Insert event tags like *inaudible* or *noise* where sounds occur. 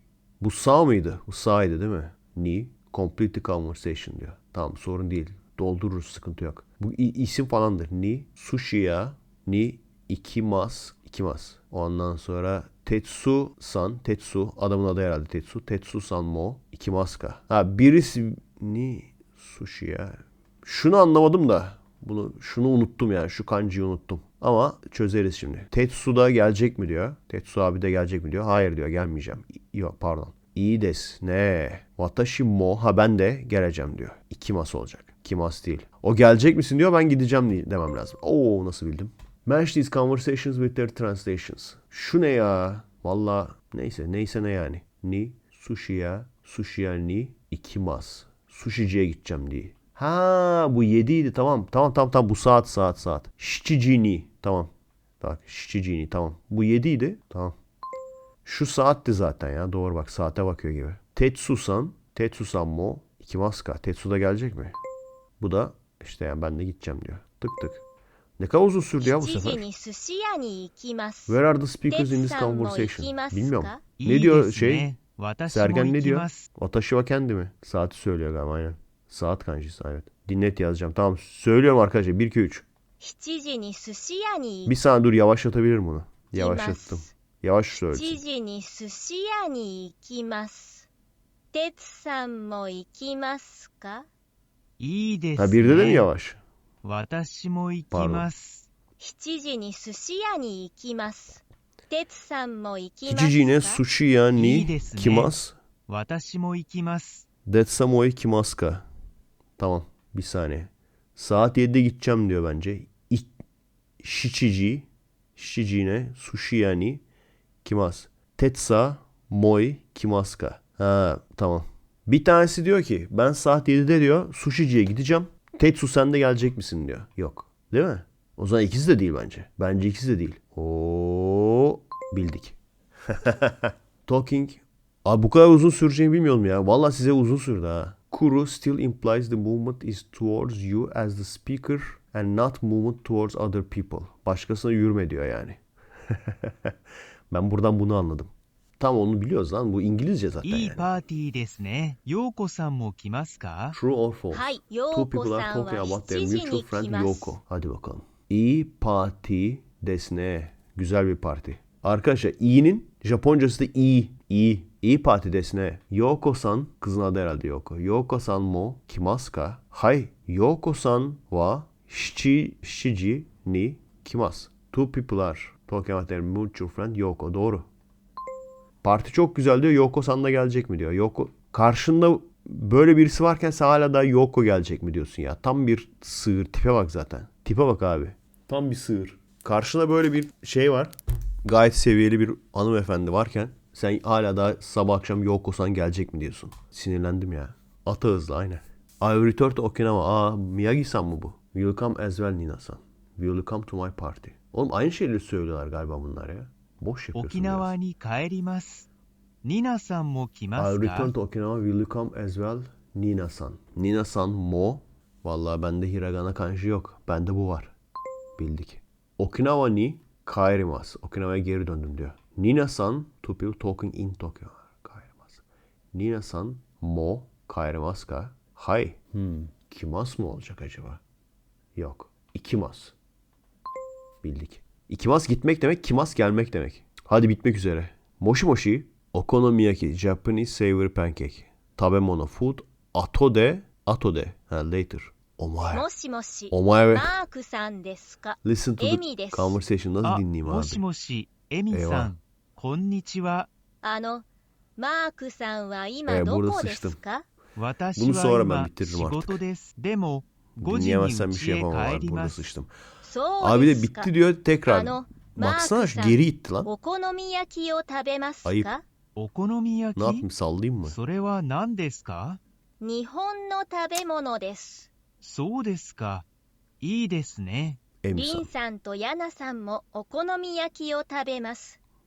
Bu sağ mıydı? Bu sağydı değil mi? Ni. Complete the conversation diyor. Tamam sorun değil. Doldururuz sıkıntı yok. Bu isim falandır. Ni. Sushiya. Ni. Ikimas. Ikimas. Ondan sonra Tetsu San. Tetsu. Adamın adı herhalde Tetsu. Tetsu San Mo. Ikimaska. Ha birisi... Ni sushiya. Şunu anlamadım da. Bunu şunu unuttum yani. Şu kanjiyi unuttum. Ama çözeriz şimdi. Tetsu da gelecek mi diyor. Tetsu abi de gelecek mi diyor. Hayır diyor gelmeyeceğim. Yok pardon. İyi des. Ne? Watashi mo. Ha ben de geleceğim diyor. İki mas olacak. İki mas değil. O gelecek misin diyor. Ben gideceğim demem lazım. Oo nasıl bildim. Match these conversations with their translations. Şu ne ya? Valla neyse neyse ne yani. Ni sushiya sushiya ni ikimas. Sushi'ciye gideceğim diye. Ha bu 7 idi tamam. Tamam tamam tamam bu saat saat saat. Shichijini tamam. Bak Shichijini tamam. Bu 7 idi. Tamam. Şu saatti zaten ya. Doğru bak saate bakıyor gibi. Tetsusan. Tetsusan mo. Ikimaska. Tetsu da gelecek mi? Bu da işte yani ben de gideceğim diyor. Tık tık. Ne kadar uzun sürdü ya bu sefer. Where are the speakers in this conversation? Bilmiyorum. Ne diyor şey? Sergen ne diyor? Watashi wa kendi mi? Saati söylüyor galiba aynen. Saat kancısı evet. Dinlet yazacağım. Tamam söylüyorum arkadaşlar. 1 2 3. Bir saniye dur yavaşlatabilirim bunu. Yavaşlattım. Yavaş söylesin. Şey. Tetsan mo ikimasu ka? İyi desu. Ha birde de mi yavaş? Watashi mo ikimasu. 7時に寿司屋に行きます。Kichici yine Sushiya ni kimas. Detsa moi kimaska. Tamam bir saniye. Saat 7'de gideceğim diyor bence. İ Shichiji. Shichiji ne? Sushiya ni kimas. Tetsa moi kimaska. Ha tamam. Bir tanesi diyor ki ben saat 7'de diyor Sushiji'ye gideceğim. Tetsu sen de gelecek misin diyor. Yok. Değil mi? O zaman ikisi de değil bence. Bence ikisi de değil. Oo bildik. *laughs* Talking. Abi bu kadar uzun süreceğini bilmiyorum ya. Valla size uzun sürdü ha. Kuru still implies the movement is towards you as the speaker and not movement towards other people. Başkasına yürüme diyor yani. *laughs* ben buradan bunu anladım. Tam onu biliyoruz lan. Bu İngilizce zaten yani. İyi parti desu ne. Yoko-san mo kimasu ka? True or false? Two people are talking about their mutual friend Yoko. Hadi bakalım. İyi parti desne. Güzel bir parti. Arkadaşlar i'nin Japoncası da i. i. İyi parti desne. Yoko-san kızın adı herhalde Yoko. Yoko-san mo kimasu ka? Hay. Yoko-san wa shichi, shiji ni kimasu. Two people are talking about their mutual friend Yoko. Doğru. Parti çok güzel diyor. Yoko san da gelecek mi diyor. Yoko karşında böyle birisi varken sen hala da Yoko gelecek mi diyorsun ya. Tam bir sığır. Tipe bak zaten. Tipe bak abi. Tam bir sığır. Karşında böyle bir şey var. Gayet seviyeli bir hanımefendi varken sen hala da sabah akşam Yoko san gelecek mi diyorsun. Sinirlendim ya. Ata hızlı aynen. I return to Okinawa. Aa Miyagi-san mı bu? Will come as well Nina-san. Will come to my party. Oğlum aynı şeyleri söylüyorlar galiba bunlar ya. Boş yapıyorsun 沖 Oh, biraz. Nina-san mo kimasu I'll return to Okinawa. Will you come as well? Nina-san. Nina-san mo. Vallahi bende hiragana kanji yok. Bende bu var. Bildik. Okinawa ni kaerimas. Okinawa'ya geri döndüm diyor. Nina-san to people talking in Tokyo. Kaerimas. Nina-san mo kaerimas ka. Hay. Hmm. Kimas mı olacak acaba? Yok. İkimas. Bildik. İkimas gitmek demek, kimas gelmek demek. Hadi bitmek üzere. Moshi moshi. Okonomiyaki, Japanese Savory Pancake. 食べ物 food 後で後で later. お前もしもしお前マークさんですか Listen to the conversation. なぜにもしもしエミさんこんにちはあのマークさんは今どこですか私は今仕事ですでも5時に家へ帰ります e, şey Abi de bitti diyor. Tekrar. Baksana şu geri gitti lan. Ayıp. お好み焼 Ne yapayım ki? sallayayım mı? それは何ですか日本の食べ物です。そうですか。いいですね。Emsal. リンさんとヤナさんもお好み焼きを食べます。